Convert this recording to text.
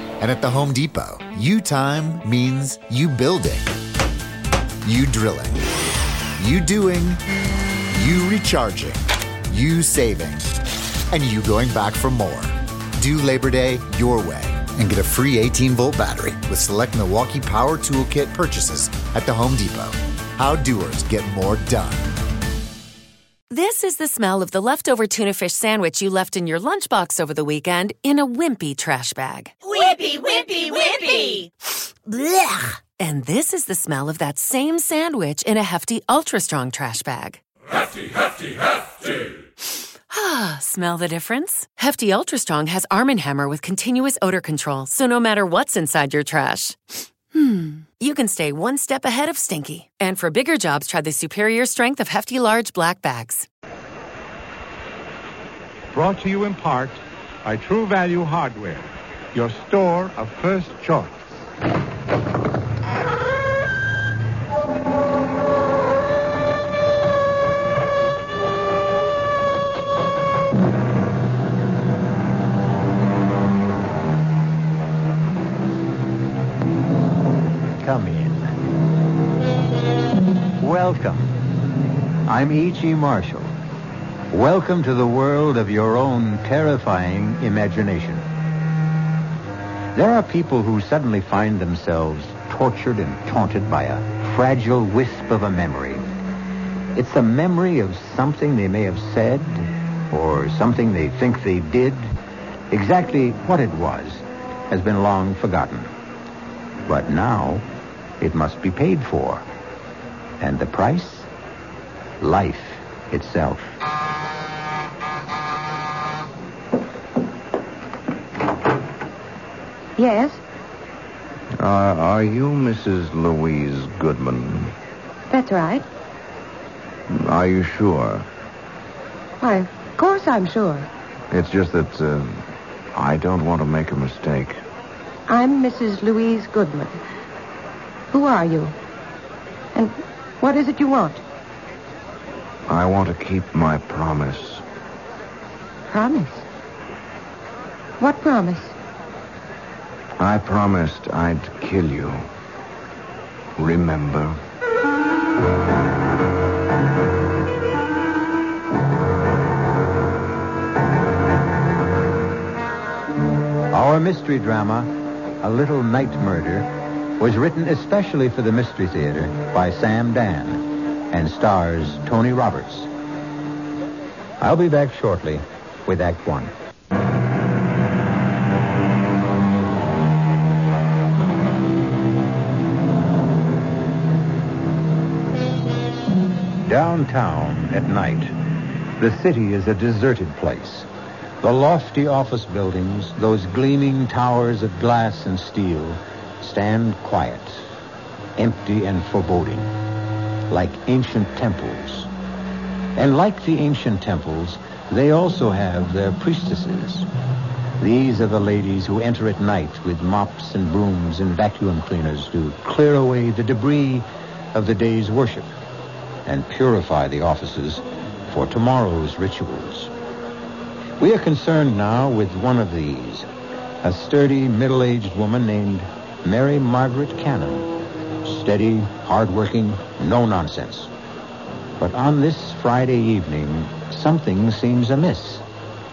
And at the Home Depot, you time means you building, you drilling, you doing, you recharging, you saving, and you going back for more. Do Labor Day your way and get a free 18 volt battery with select Milwaukee Power Toolkit purchases at the Home Depot. How doers get more done. This is the smell of the leftover tuna fish sandwich you left in your lunchbox over the weekend in a wimpy trash bag. Whippy, whippy, whippy! Blech! And this is the smell of that same sandwich in a hefty, ultra strong trash bag. Hefty, hefty, hefty! Ah, smell the difference? Hefty Ultra Strong has Arm & Hammer with continuous odor control, so no matter what's inside your trash, hmm, you can stay one step ahead of stinky. And for bigger jobs, try the superior strength of Hefty Large Black Bags. Brought to you in part by True Value Hardware, your store of first choice. Come in. Welcome. I'm E.G. Marshall. Welcome to the world of your own terrifying imagination. There are people who suddenly find themselves tortured and taunted by a fragile wisp of a memory. It's a memory of something they may have said or something they think they did. Exactly what it was has been long forgotten. But now, it must be paid for. And the price? Life itself. Yes? Uh, are you Mrs. Louise Goodman? That's right. Are you sure? Why, of course I'm sure. It's just that uh, I don't want to make a mistake. I'm Mrs. Louise Goodman. Who are you? And what is it you want? I want to keep my promise. Promise. What promise? I promised I'd kill you. Remember? Our mystery drama, A Little Night Murder, was written especially for the Mystery Theater by Sam Dan and stars Tony Roberts. I'll be back shortly with Act One. Downtown at night, the city is a deserted place. The lofty office buildings, those gleaming towers of glass and steel, stand quiet, empty and foreboding, like ancient temples. And like the ancient temples, they also have their priestesses. These are the ladies who enter at night with mops and brooms and vacuum cleaners to clear away the debris of the day's worship and purify the offices for tomorrow's rituals. We are concerned now with one of these, a sturdy, middle-aged woman named Mary Margaret Cannon. Steady, hard-working, no nonsense. But on this Friday evening, something seems amiss.